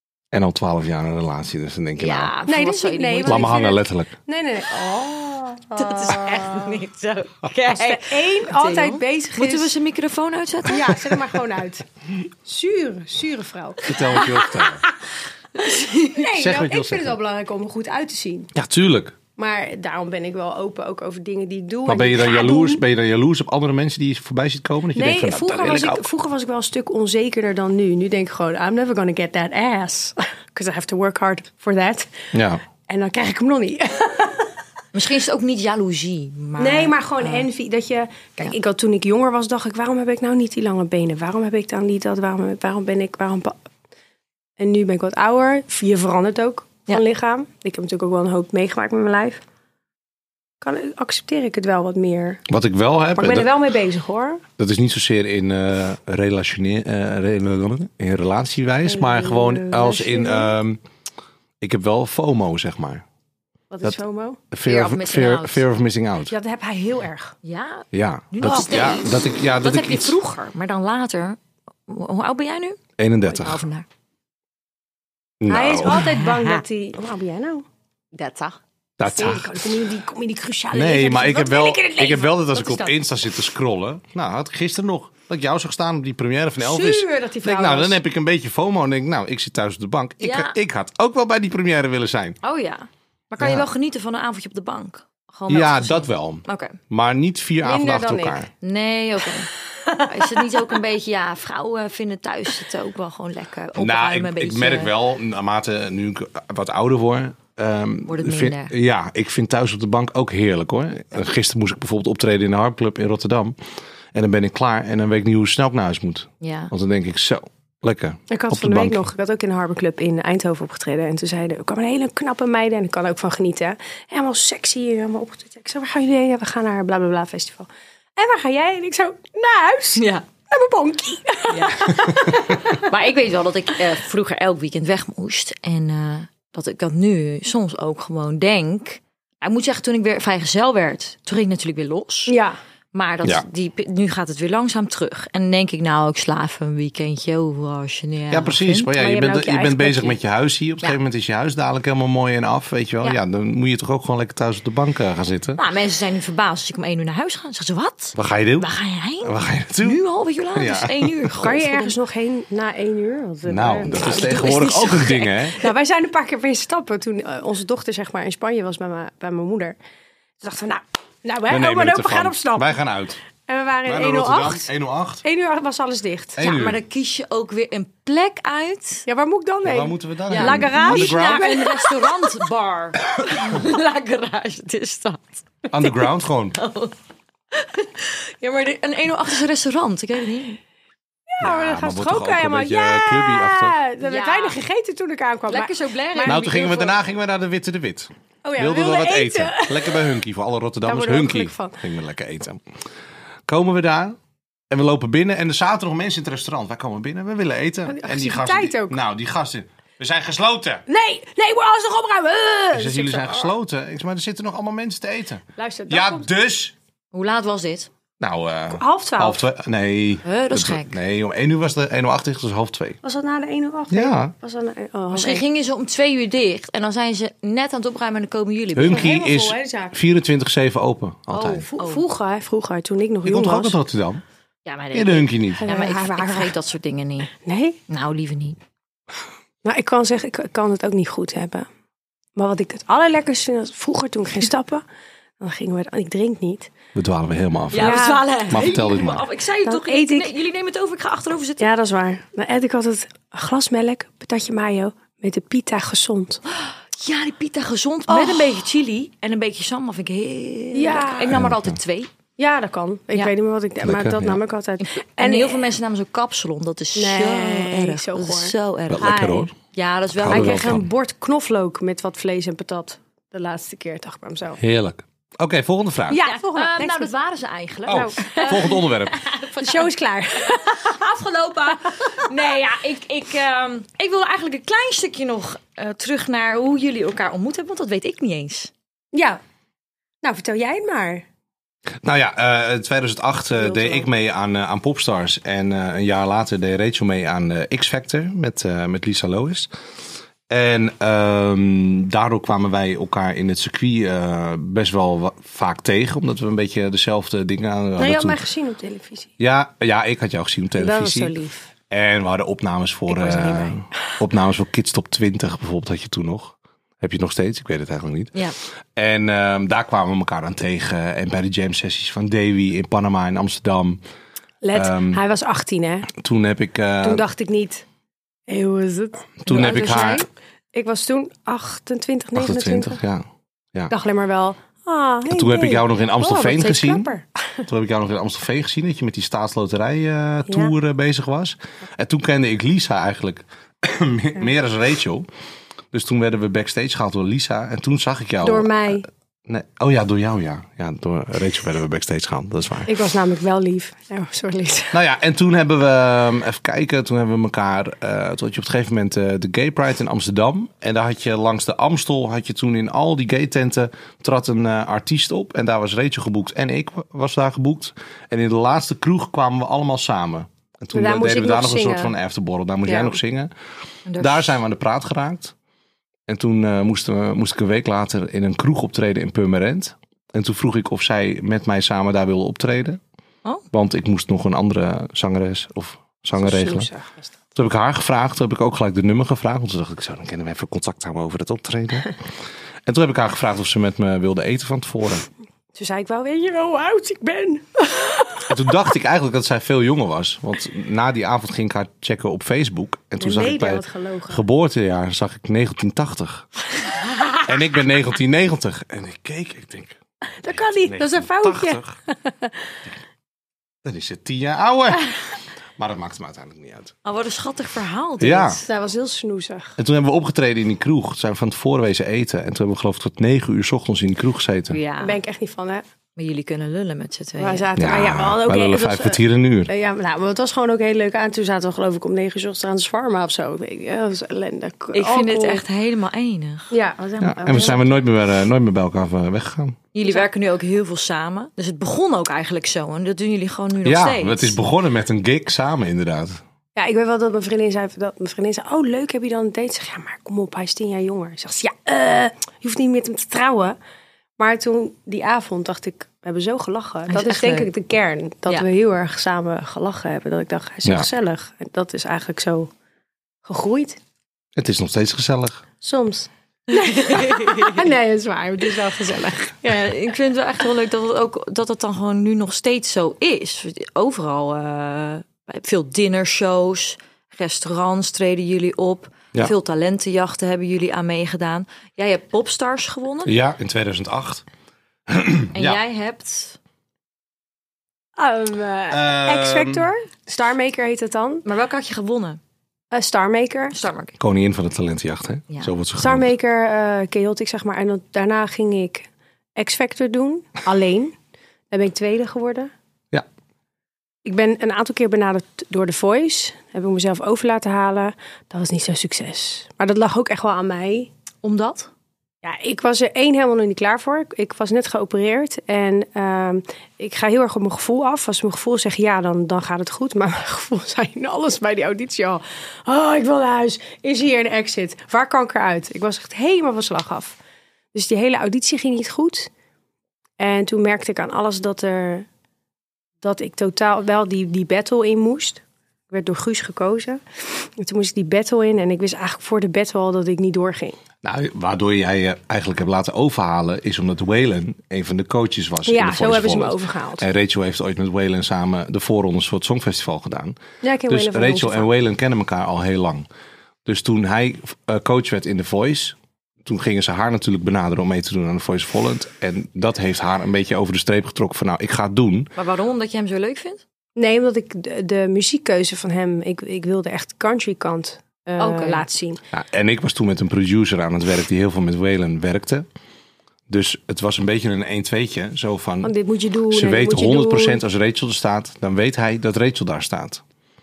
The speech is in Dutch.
en al twaalf jaar een relatie, dus dan denk je nou... Ja, nee, Nee, dat dat is zou je niet- niet nee, moeten Laat me ik vind hangen, het- letterlijk. Nee, nee, nee. Oh. doen. Dat is echt niet zo. De Kijk. één altijd bezig Moeten we is... zijn microfoon uitzetten? Ja, zet hem maar gewoon uit. Zure, zure vrouw. Vertel wat je wil vertellen. Nee, Zeg wat je nou, wil ik vind het zeggen. wel belangrijk om er goed uit te zien. Ja, tuurlijk. Maar daarom ben ik wel open ook over dingen die ik doe. Maar en ben je die ik dan ga jaloers, doen. ben je dan jaloers op andere mensen die je voorbij ziet komen? Dat je denkt Nee, van, nou, vroeger dat wil was, ik ik, ook. vroeger was ik wel een stuk onzekerder dan nu. Nu denk ik gewoon, I'm never gonna get that ass. Because I have to work hard for that. Ja. En dan krijg ik hem nog niet. Misschien is het ook niet jaloezie. Maar... Nee, maar gewoon envy. Dat je, kijk, ik had, toen ik jonger was, dacht ik, waarom heb ik nou niet die lange benen? Waarom heb ik dan niet dat? Waarom, waarom ben ik, waarom... pa- En nu ben ik wat ouder. Je verandert ook Ja. van lichaam. Ik heb natuurlijk ook wel een hoop meegemaakt met mijn lijf. Kan, accepteer ik het wel wat meer. Wat ik wel heb, Maar ik ben en er dat, wel mee bezig hoor. dat is niet zozeer in, eh relationeer, eh, rela- in relatiewijs, maar gewoon als in... ehm, ik heb wel FOMO, zeg maar. Wat is Dat- FOMO? Fear of of, missing fear, out. fear of missing out. Ja, dat heb hij heel erg. Ja, Ja, Nu nog dat, steeds. ja, dat ik, ja, dat dat, ik heb je iets- vroeger. Maar dan later. Hoe hoe oud ben jij nu? 31. naar Hij is Nou, altijd bang dat hij... Hoe oud ben jij nou? 30. dat- Kom je in die, kom je in die cruciale Nee, leeftijd? maar ik Wat heb wil wel, in het ik heb leven? wel dat als Wat ik is op Insta zit te scrollen. Nou, had ik gisteren nog dat ik jou zag staan op die première van Elvis. Zuur dat die vrouw denk, nou, was. dan heb ik een beetje FOMO en denk, nou, ik zit thuis op de bank. Ik, Ja. ik had ook wel bij die première willen zijn. Oh ja. Maar kan je wel genieten van een avondje op de bank? Gewoon met Ja, het gezin. dat wel. Oké. Maar niet vier Minder avonden achter dan ik. elkaar. Nee, oké. is het niet ook een beetje... Ja, vrouwen vinden thuis het ook wel gewoon lekker opruimen. Nou, een ik, beetje. ik merk eh. wel, naarmate nu ik wat ouder word. ehm, Wordt het vind- minder. ja, ik vind thuis op de bank ook heerlijk hoor. Gisteren moest ik bijvoorbeeld optreden in de harpclub in Rotterdam. En dan ben ik klaar en dan weet ik niet hoe snel ik naar huis moet. Ja. Want dan denk ik zo, lekker. Ik op had van de, bank. week nog, ik had ook in de Harbor Club in Eindhoven opgetreden. En toen zeiden, er kwam een hele knappe meiden en ik kan er ook van genieten. hè. Helemaal sexy, helemaal opgetreden. Ik zei, waar gaan jullie heen? Ja, we gaan naar een bla bla bla festival. En waar ga jij? En ik zo, naar huis, Ja. naar mijn bonkie. Maar ik weet wel dat ik eh, vroeger elk weekend weg moest. En eh, dat ik dat nu soms ook gewoon denk. Ik moet zeggen, toen ik weer vrijgezel werd, toen ging ik natuurlijk weer los. Ja, Maar dat, Ja. die, nu gaat het weer langzaam terug. En dan denk ik, nou, ik sla even een weekendje over als je niet Ja, erg precies. vindt. Maar ja, Maar je je bent, hebt ook je je bent eigen bezig plekje. met je huis hier. Op een Ja. gegeven moment is je huis dadelijk helemaal mooi en af, weet je wel. Ja. Ja. dan moet je toch ook gewoon lekker thuis op de bank eh, gaan zitten. Nou, mensen zijn nu verbaasd als ik om één uur naar huis ga. Zeggen ze, wat? Waar ga je doen? Waar ga je heen? Waar ga je naartoe? Nu al, wat je laat? Ja. Het is één uur. kan je Godverdomme. ergens nog heen na één uur? Want, eh, Nou, eh, dat is tegenwoordig ook een ding, hè? Nou, wij zijn een paar keer weer stappen toen eh, onze dochter zeg maar in Spanje was bij, mijn- bij mijn moeder. Toen dachten we, nou, nou We hè, nemen oma en het opa ervan. gaan op stap. Wij gaan uit. En Wij we waren naar in Rotterdam, 108. 108. 1 uur was alles dicht. Eén Ja, uur. maar dan kies je ook weer een plek uit. Ja, waar moet ik dan heen? Waar moeten we dan Ja. heen? La garage Underground? Naar een restaurantbar. La garage, het is dat. Underground gewoon. Ja, maar de- een 108 is een restaurant. Ik weet het niet. Ja, maar Ja, dan maar Oh, gaan moet ze toch toch ook ook een helemaal. beetje, ja, eh, clubby-achtig? we hebben Ja. weinig gegeten toen ik aankwam. Lekker maar- zo blij. maar- Nou, toen gingen we, Heel veel- daarna gingen we naar de Witte de Wit. Oh ja, we Wilden we wilden wat eten. eten. Lekker bij Hunky. Voor alle Rotterdammers Daar worden we Hunky. ook gelukkig Gingen we lekker eten. Komen we daar en we lopen binnen. En er zaten nog mensen in het restaurant. Wij komen binnen, we willen Oh, eten. En die gasten. agressiviteit die- ook. Nou, die gasten. We zijn gesloten. Nee, nee, we alles nog opruimen. Eh, Ze dus zeggen, ik jullie zo, zijn oh, gesloten. Ik zeg, maar er zitten nog allemaal mensen te eten. Luister, dan Ja, komt- dus. Hoe laat was dit? Nou, eh, half twaalf. half twee. Nee. Huh, dat is gek. Nee, om 1 uur was de 108 dicht, dus half twee. Was dat na de 1 uur acht? Ja. Was dat na, oh, half Misschien één. gingen ze om twee uur dicht. En dan zijn ze net aan het opruimen en dan komen jullie. Hunky helemaal vol, is hè, de zaak. 24-7 open. Altijd. Oh, Vro- oh. Vroeger, hè, vroeger, toen ik nog Je jong komt toch ook was. Eh, uit Rotterdam? Ja, maar, Ken de Hunky niet? ja, maar ik, ik vergeet dat soort dingen niet. Nee, Nou, liever niet. maar ik kan zeggen, ik ik kan het ook niet goed hebben. Maar wat ik het allerlekkerste vind, was vroeger toen ik ging stappen. Dan gingen we, ik drink niet. We dwalen weer helemaal af. hè? we twaalf. Maar vertel dit maar. Ik zei het Dan toch, ik- eet ik- nee, jullie nemen het over, ik ga achterover zitten. Ja, dat is waar. Dan eet ik altijd een glas melk, patatje mayo, met de pita gezond. Ja, die pita gezond met een beetje chili en een beetje sambal vind ik heel Ja. lekker. Ik nam er altijd twee. Ja, dat kan. Ik Ja. weet niet meer wat ik deed, maar Lekker, dat ja. nam ik altijd. En eh- heel veel mensen namen zo'n kapsalon. Dat is zo Nee, erg. zo dat is goor. zo erg. Wel lekker Hi. hoor. Ja, dat is wel Hou Hij lekker. er wel kreeg van. een bord knoflook met wat vlees en patat. De laatste keer dacht ik bij mezelf. Heerlijk. Oké, volgende vraag. Ja, volgende. Ehm, Next nou, dat week. waren ze eigenlijk. Oh, volgend onderwerp. de show is klaar. Nou, Afgelopen. Nee, ja, ik, ik, ehm, ik wilde eigenlijk een klein stukje nog eh, terug naar hoe jullie elkaar ontmoet hebben, want dat weet ik niet eens. ja. Nou, vertel jij het maar. Nou ja, eh 2008 eh, deed ik mee aan, eh, aan Popstars. En eh, een jaar later deed Rachel mee aan eh, X-Factor met, eh, met Lisa Lois. En ehm, daardoor kwamen wij elkaar in het circuit eh, best wel wa- vaak tegen. Omdat we een beetje dezelfde dingen aan hadden Nou, je had toen. mij gezien op televisie. ja, ja, ik had jou gezien op Dat was televisie. zo lief. En we hadden opnames voor, was er niet eh, bij. opnames voor Kids Top 20 bijvoorbeeld had je toen nog. Heb je het nog steeds? Ik weet het eigenlijk niet. Ja. En ehm, daar kwamen we elkaar aan tegen. En bij de jam sessies van Davy in Panama in Amsterdam. Let, Ehm, hij was 18 hè. Toen heb ik, eh, Toen dacht ik niet. Hé, hoe is het? toen Hoe heb oud ik was haar jij? Ik was toen 28, 29. 28, ja. Ik dacht alleen maar wel. Ah, hey, Toen heb hey. ik jou nog in Oh, Amstelveen wordt steeds gezien. knapper. Toen heb ik jou nog in Amstelveen gezien dat je met die staatsloterij-tour eh, bezig was. En toen kende ik Lisa eigenlijk me- meer als Rachel. Dus toen werden we backstage gehaald door Lisa. En toen zag ik jou. Door mij. Nee. Oh ja, door jou ja. Ja, door Rachel werden we backstage gehaald. Dat is waar. Ik was namelijk wel lief. Oh, sorry Lisa. Nou ja, en toen hebben we, ehm, even kijken, toen hebben we elkaar, eh toen had je op een gegeven moment eh, de Gay Pride in Amsterdam. En daar had je langs de Amstel, had je toen in al die gay tenten, trad een eh, artiest op. En daar was Rachel geboekt en ik wa- was daar geboekt. En in de laatste kroeg kwamen we allemaal samen. En toen Daar eh, moest deden we ik daar nog nog een soort zingen. van afterborrel, daar moest Ja. jij nog zingen. Daar zijn we aan de praat geraakt. En toen eh, moesten we, moest ik een week later in een kroeg optreden in Purmerend. En toen vroeg ik of zij met mij samen daar wilde optreden. Oh. Want ik moest nog een andere zangeres of zanger regelen. Soesa was dat. Toen heb ik haar gevraagd. Toen heb ik ook gelijk de nummer gevraagd. Want toen dacht ik, zo, dan kunnen we even contact houden over het optreden. en toen heb ik haar gevraagd of ze met me wilde eten van tevoren. Toen zei ik wel, weet je wel hoe oud ik ben? En toen dacht ik eigenlijk dat zij veel jonger was. Want na die avond ging ik haar checken op Facebook. En toen De zag ik media bij had het gelogen. geboortejaar zag ik 1980. en ik ben 1990. En ik keek, ik denk... Dat kan niet, dat is een foutje. 1980. Dan is het tien jaar ouder. Maar dat maakt me uiteindelijk niet uit. Oh, wat een schattig verhaal dit. Ja. Dat was heel snoezig. En toen hebben we opgetreden in die kroeg. Toen zijn we van tevoren wezen eten. En toen hebben we geloof ik tot negen uur 's ochtends in die kroeg gezeten. Ja, Daar ben ik echt niet van, hè. maar jullie kunnen lullen met z'n tweeën. Waar zaten we? Ja, we hadden ook wij heel- willen het was, vijf eh, kwartier een uur. eh, Ja, maar nou, maar het was gewoon ook heel leuk aan. Toen zaten we geloof ik om negen uur 's ochtends aan de zwarma of zo. Ik weet niet, ja, dat was ellende. Ik vind dit Alcohol. echt helemaal enig. Ja, wat Ja, en we zijn we nooit meer, eh, nooit meer bij elkaar eh, weggegaan. Jullie werken nu ook heel veel samen. Dus het begon ook eigenlijk zo. En dat doen jullie gewoon nu nog ja, steeds. het is begonnen met een gig samen inderdaad. Ja, ik weet wel dat mijn vriendin zei, dat mijn vriendin zei, oh leuk, heb je dan een date? Ik Zeg, ja, maar kom op, hij is tien jaar jonger. Zegt ze, ja, eh, je hoeft niet met hem te trouwen. Maar toen, die avond, dacht ik, we hebben zo gelachen. is Dat is echt denk leuk. ik de kern, dat Ja. we heel erg samen gelachen hebben. Dat ik dacht, hij is zo Ja. gezellig. En dat is eigenlijk zo gegroeid, Het is nog steeds gezellig. soms. Nee, nee dat is waar, maar het is wel gezellig. Ja, ik vind het wel echt heel leuk dat het, ook, dat het dan gewoon nu nog steeds zo is. Overal eh, veel dinnershows, restaurants treden jullie op. Ja. Veel talentenjachten hebben jullie aan meegedaan. Jij hebt popstars gewonnen. Ja, in 2008. En ja. jij hebt... Ehm, Um, eh, X-Factor, Starmaker heet het dan. Maar welke had je gewonnen? Eh, Starmaker. Starmarket. Koningin van de talentenjacht, hè? Ja. Zo wordt ze genoemd. Starmaker, eh Chaotic zeg maar. En dan- daarna ging ik X-Factor doen, alleen. Daar ben ik tweede geworden. Ja. Ik ben een aantal keer benaderd door The Voice. Heb ik mezelf over laten halen. Dat was niet zo'n succes. Maar dat lag ook echt wel aan mij. Omdat? Ja, ik was er één helemaal nog niet klaar voor. Ik- Ik was net geopereerd en ehm, ik ga heel erg op mijn gevoel af. Als mijn gevoel zegt ja, dan, dan gaat het goed. Maar mijn gevoel zei in alles bij die auditie al. Oh, ik wil naar huis. Is hier een exit? Waar kan ik eruit? Ik was echt helemaal van slag af. Dus die hele auditie ging niet goed. En toen merkte ik aan alles dat, er, dat ik totaal wel die, die battle in moest. Ik werd door Guus gekozen. En toen moest ik die battle in. En ik wist eigenlijk voor de battle al dat ik niet doorging. Nou, waardoor jij je eigenlijk hebt laten overhalen, is omdat Waylon een van de coaches was. in Ja, de zo Voice hebben ze me Holland. overgehaald. En Rachel heeft ooit met Waylon samen de voorrondes voor het Songfestival gedaan. Ja, ik ken dus Waylon van Rachel Hoogstel. en Waylon kennen elkaar al heel lang. Dus toen hij eh, coach werd in The Voice, toen gingen ze haar natuurlijk benaderen om mee te doen aan The Voice of Holland. En dat heeft haar een beetje over de streep getrokken van nou, ik ga het doen. Maar waarom? Omdat je hem zo leuk vindt? Nee, omdat ik de, de muziekkeuze van hem, ik, ik wilde echt country kant eh, Oké. laten zien. Nou, Ja, en ik was toen met een producer aan het werk die heel veel met Waylon werkte. Dus het was een beetje een 1-2'tje. Zo van, Want dit moet je doen. ze en dit weet moet je 100% doen. als Rachel er staat, dan weet hij dat Rachel daar staat.